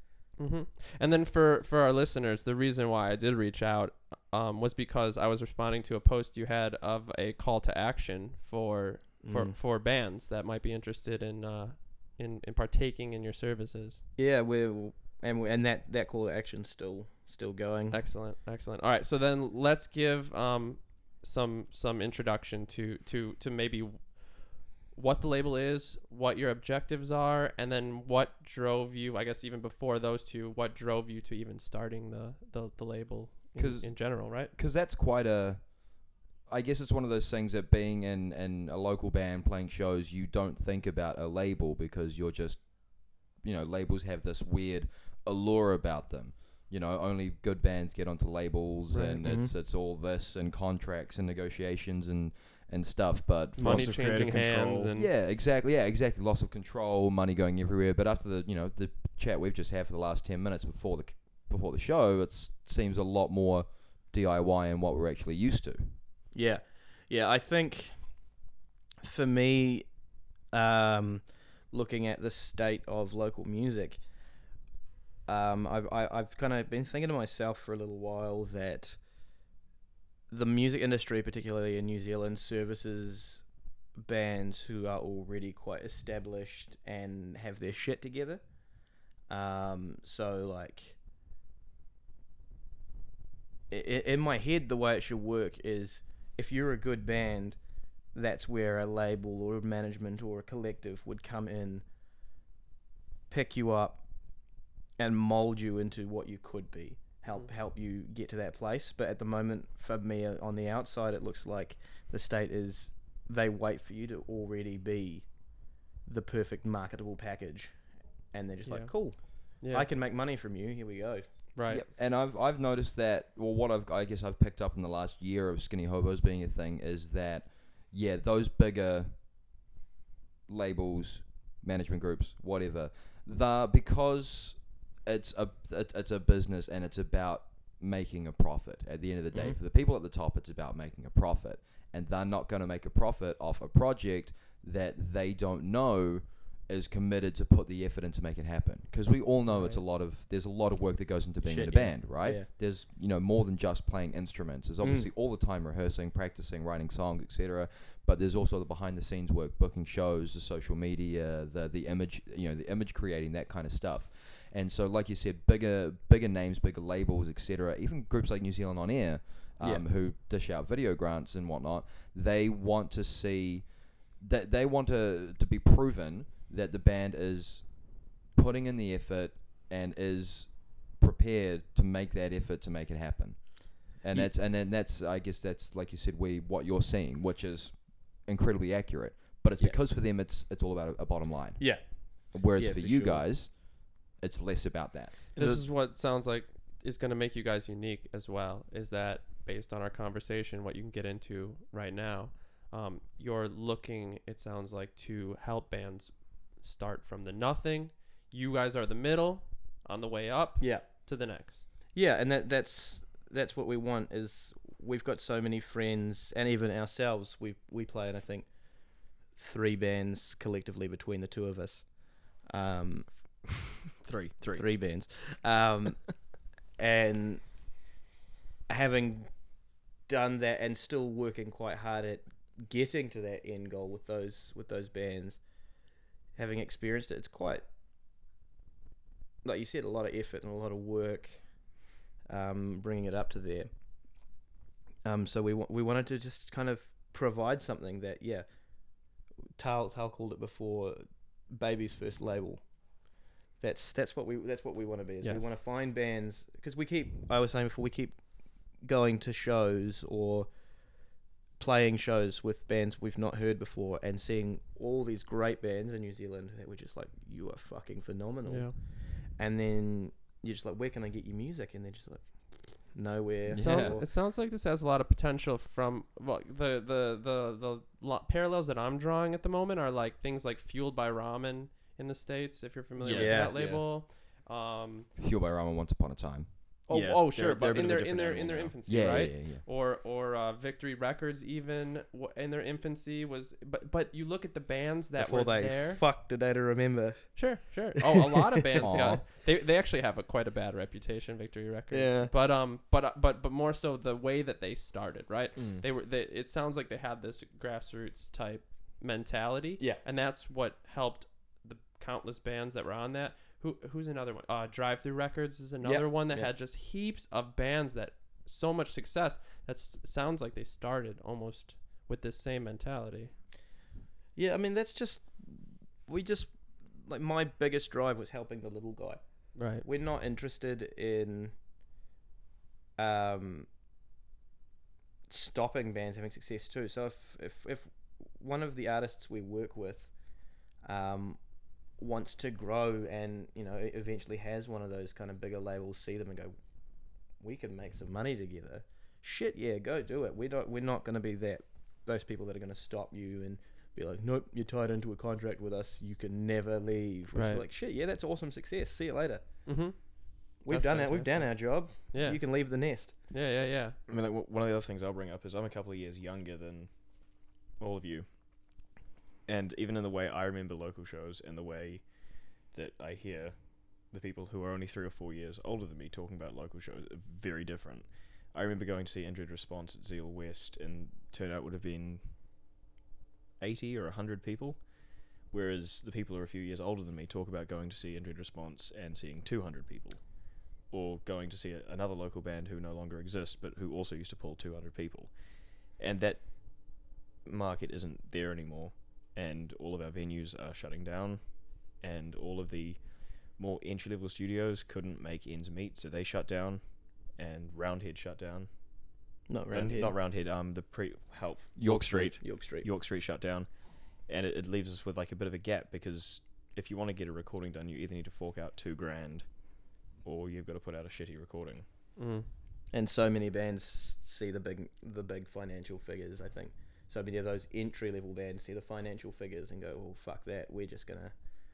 Mm-hmm. And then for for our listeners, the reason why I did reach out um, was because I was responding to a post you had of a call to action for for Mm. for bands that might be interested in uh, in in partaking in your services. Yeah, we're and we, and that that call to action's still still going. Excellent, excellent. All right, so then let's give um, some some introduction to to to maybe what the label is, what your objectives are, and then what drove you. I guess even before those two, what drove you to even starting the the, the label in, 'Cause- in general, right? because that's quite a. I guess it's one of those things that being in, in a local band playing shows, you don't think about a label because you're just, you know, labels have this weird allure about them. You know, only good bands get onto labels, Right. Mm-hmm. and Mhm. it's it's all this and contracts and negotiations and and stuff. But for Money Lots of creative changing hands control. and yeah, exactly. Yeah, exactly. Loss of control, money going everywhere. But after the you know the chat we've just had for the last ten minutes before the before the show, it seems a lot more DIY and what we're actually used to. Yeah, yeah. I think for me, um, looking at the state of local music, um, I've I, I've kind of been thinking to myself for a little while that the music industry, particularly in New Zealand, services bands who are already quite established and have their shit together. Um, so like i- i- in my head, the way it should work is if you're a good band, that's where a label or a management or a collective would come in, pick you up, and mold you into what you could be. Help help you get to that place. But at the moment, for me, uh, on the outside, it looks like the state is they wait for you to already be the perfect marketable package, and they're just Yeah. like, cool, yeah, I can make money from you. Here we go. right. Yep. And I've I've noticed that. Well, what I've I guess I've picked up in the last year of skinny hobos being a thing is that yeah, those bigger labels, management groups, whatever, the because it's a it- it's a business and it's about making a profit at the end of the day Mhm. for the people at the top it's about making a profit and they're not going to make a profit off a project that they don't know is committed to put the effort in to make it happen because we all know it's a Right. lot of there's a lot of work that goes into being in a Shit, yeah. band right Yeah. Mm. there's you know more than just playing instruments there's obviously all the time rehearsing practicing writing songs etc but there's also the behind the scenes work booking shows the social media the the image you know the image creating that kind of stuff and so like you said bigger bigger names bigger labels etc even groups like new zealand on air Yeah. um, who dish out video grants and whatnot they want to see that they want to to be proven that the band is putting in the effort and is prepared to make that effort to make it happen. And Ye- that's and then that's I guess that's like you said we what you're seeing, which is incredibly accurate. But it's Yeah. because for them it's it's all about a, a bottom line. Yeah. Whereas Yeah, for, for you sure. guys, it's less about that. this The- is what sounds like is going to make you guys unique as well is that based on our conversation what you can get into right now um, you're looking it sounds like to help bands start from the nothing you guys are the middle on the way up Yeah. to the next Yeah, and that that's that's what we want is we've got so many friends and even ourselves we we play in I think three bands collectively between the two of us. Um Three, three. three bands. Um and having done that and still working quite hard at getting to that end goal with those with those bands having experienced it it's quite like you said a lot of effort and a lot of work um, bringing it up to there um, so we wa- we wanted to just kind of provide something that yeah Tal Tal called it before baby's first label that's that's what we that's what we want to be is we Yes. want to find bands because we keep I was saying before we keep going to shows or playing shows with bands we've not heard before and seeing all these great bands in New Zealand that were just like, you are fucking phenomenal. And then you're just like, where can I get your music? And they're just like, nowhere. It sounds, or- it sounds like this has a lot of potential from well, the the the the lo- parallels that I'm drawing at the moment are like things like fueled by ramen in the states if you're familiar with Yeah. that Yeah. label um Fuel by Ramen once upon a time. oh, Yeah, oh they're- sure they're a but bit of in a their in different their in animal their now. infancy Yeah, right yeah, yeah, yeah. or or uh, Victory Records even w- in their infancy was but but you look at the bands that before were they there. fuck did they to remember? sure, sure. Oh, a lot of bands Aw. got they they actually have a quite a bad reputation Victory Records. Yeah. But um but uh, but but more so the way that they started, right? Hmm. Mm. They were they, it sounds like they had this grassroots type mentality Yeah. and that's what helped the countless bands that were on that. Who who's another one? Uh, Drive Through Records is another one that yep. had just heaps of bands that so much success. That s- sounds like they started almost with this same mentality. Yeah, I mean that's just we just like my biggest drive was helping the little guy. Right. We're not interested in um stopping bands having success too. So if if if one of the artists we work with um wants to grow and you know e- eventually has one of those kind of bigger labels see them and go we can make some money together shit yeah go do it we don't we're not going to be that those people that are going to stop you and be like nope you're tied into a contract with us you can never leave Which is Right. like shit yeah that's awesome success see you later Mm-hmm. we've That's done it we've done our job Yeah. you can leave the nest yeah. Yeah. Yeah. I mean, like w- one of the other things I'll bring up is I'm a couple of years younger than all of you, and even in the way I remember local shows and the way that I hear the people who are only three or four years older than me talking about local shows are very different. I remember going to see Injured Response at Zeal West, and turnout would have been eighty or hundred people, whereas the people who are a few years older than me talk about going to see Injured Response and seeing two hundred people or going to see a, another local band who no longer exists but who also used to pull 200 people and that market isn't there anymore and all of our venues are shutting down and all of the more entry level studios couldn't make ends meet so they shut down and roundhead shut down not Uh, not roundhead um the pre help York Street. york street York Street shut down, and it, it leaves us with like a bit of a gap because if you want to get a recording done, you either need to fork out two grand, or you've got to put out a shitty recording. Mm. and so many bands see the big the big financial figures i think so many of those entry level bands see the financial figures and go well fuck that we're just gonna